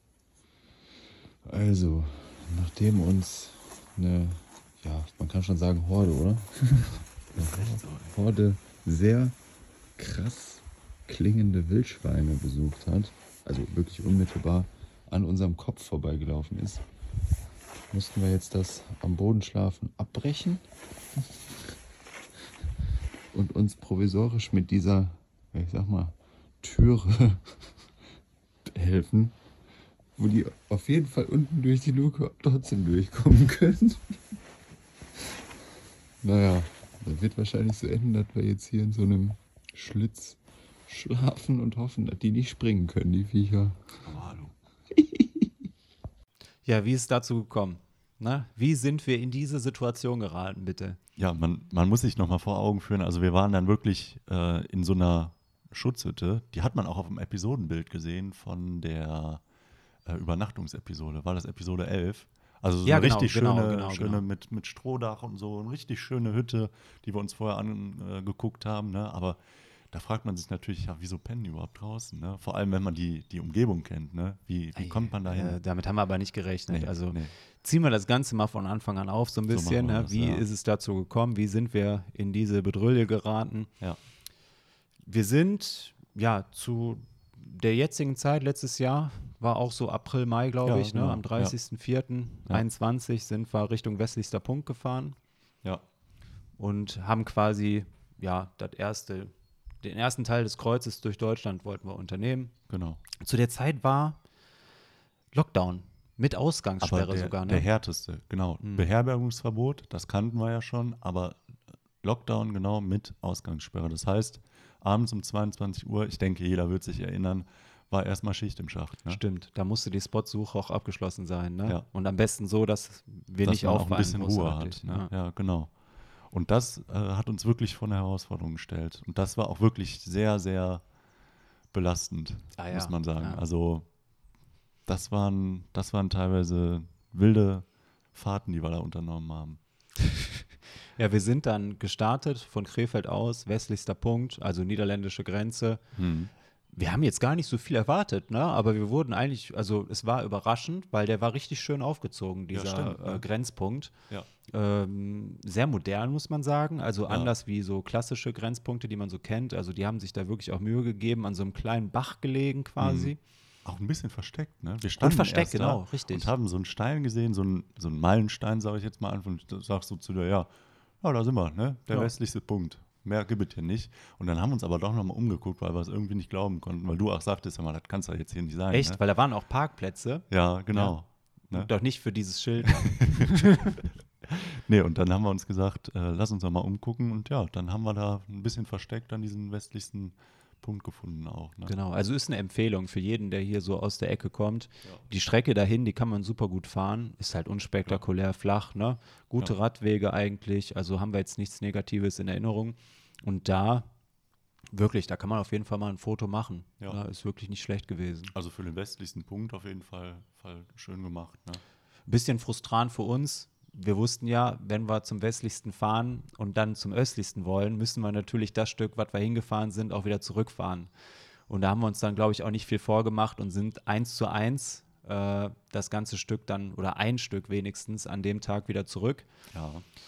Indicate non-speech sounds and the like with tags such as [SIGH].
Also, nachdem uns eine, ja, man kann schon sagen Horde, oder? [LAUGHS] Eine Horde sehr krass klingende Wildschweine besucht hat, also wirklich unmittelbar an unserem Kopf vorbeigelaufen ist, mussten wir jetzt das am Boden schlafen abbrechen und uns provisorisch mit dieser, ich sag mal, Türe [LAUGHS] helfen, wo die auf jeden Fall unten durch die Luke trotzdem durchkommen können. [LAUGHS] naja, das wird wahrscheinlich so enden, dass wir jetzt hier in so einem Schlitz schlafen und hoffen, dass die nicht springen können, die Viecher. Aber hallo. [LAUGHS] Ja, wie ist es dazu gekommen? Na, wie sind wir in diese Situation geraten, bitte? Ja, man, man muss sich nochmal vor Augen führen. Also wir waren dann wirklich äh, in so einer Schutzhütte. Die hat man auch auf dem Episodenbild gesehen von der äh, Übernachtungsepisode. War das Episode 11? Also so Ja, eine genau, richtig genau, schöne, genau, schöne genau. Mit, mit Strohdach und so. Eine richtig schöne Hütte, die wir uns vorher angeguckt haben. Ne? Aber da fragt man sich natürlich, ja, wieso pennen die überhaupt draußen? Ne? Vor allem, wenn man die, die Umgebung kennt. Ne? Wie, wie kommt man dahin? Äh, damit haben wir aber nicht gerechnet. Nee, also nee. ziehen wir das Ganze mal von Anfang an auf, so ein So bisschen. wir ne? das, Wie ja. ist es dazu gekommen? Wie sind wir in diese Bedrülle geraten? Ja. Wir sind ja zu der jetzigen Zeit, letztes Jahr, war auch so April, Mai, glaube Ja, ich, ne? genau, am ja. 30.04.21 sind wir Richtung westlichster Punkt gefahren Ja. und haben quasi ja das erste, den ersten Teil des Kreuzes durch Deutschland wollten wir unternehmen. Genau. Zu der Zeit war Lockdown mit Ausgangssperre aber der, sogar. Ne? der härteste, genau. Mhm. Beherbergungsverbot, das kannten wir ja schon, aber Lockdown genau mit Ausgangssperre. Das heißt, abends um 22 Uhr, ich denke, jeder wird sich erinnern, war erstmal Schicht im Schacht. Ne? Stimmt, da musste die Spotsuche auch abgeschlossen sein. Ne? Ja. Und am besten so, dass wir Dass nicht man auch ein bisschen Ruhe hat. Ne? Ja. Ja. genau. Und das äh, hat uns wirklich vor eine Herausforderung gestellt. Und das war auch wirklich sehr, sehr belastend, Ah ja, muss man sagen. Also das waren, das waren teilweise wilde Fahrten, die wir da unternommen haben. [LAUGHS] Ja, wir sind dann gestartet von Krefeld aus, westlichster Punkt, also niederländische Grenze. Hm. Wir haben jetzt gar nicht so viel erwartet, ne? aber wir wurden eigentlich, also es war überraschend, weil der war richtig schön aufgezogen, Ja, dieser stimmt, äh, ja. Grenzpunkt. Ja. Ähm, sehr modern, muss man sagen. Also Ja. anders wie so klassische Grenzpunkte, die man so kennt. Also die haben sich da wirklich auch Mühe gegeben, an so einem kleinen Bach gelegen quasi. Auch ein bisschen versteckt, ne? Wir standen versteckt, erst da genau, richtig. Und haben so einen Stein gesehen, so einen, so einen Meilenstein, sage ich jetzt mal an, und sagst so zu dir, ja, ja, da sind wir, ne? Der Ja. westlichste Punkt. Mehr gibt es hier nicht. Und dann haben wir uns aber doch nochmal umgeguckt, weil wir es irgendwie nicht glauben konnten, weil du auch sagtest, ja mal, das kann es ja jetzt hier nicht sein. Echt? Ne? Weil da waren auch Parkplätze. Ja, genau. Ne? Doch nicht für dieses Schild. [LAUGHS] Nee, und dann haben wir uns gesagt, äh, lass uns doch mal umgucken. Und ja, dann haben wir da ein bisschen versteckt an diesen westlichsten Punkt gefunden auch. Ne? Genau, also ist eine Empfehlung für jeden, der hier so aus der Ecke kommt. Die Strecke dahin, die kann man super gut fahren, ist halt unspektakulär flach, ne? Gute Ja. Radwege eigentlich, also haben wir jetzt nichts Negatives in Erinnerung. Und da Wirklich, da kann man auf jeden Fall mal ein Foto machen. Ja. Ja, ist wirklich nicht schlecht gewesen. Also für den westlichsten Punkt auf jeden Fall, Fall schön gemacht. Ne? Bisschen frustrant für uns. Wir wussten ja, wenn wir zum westlichsten fahren und dann zum östlichsten wollen, müssen wir natürlich das Stück, was wir hingefahren sind, auch wieder zurückfahren. Und da haben wir uns dann, glaube ich, auch nicht viel vorgemacht und sind eins zu eins äh, das ganze Stück dann, oder ein Stück wenigstens, an dem Tag wieder zurück. Ja.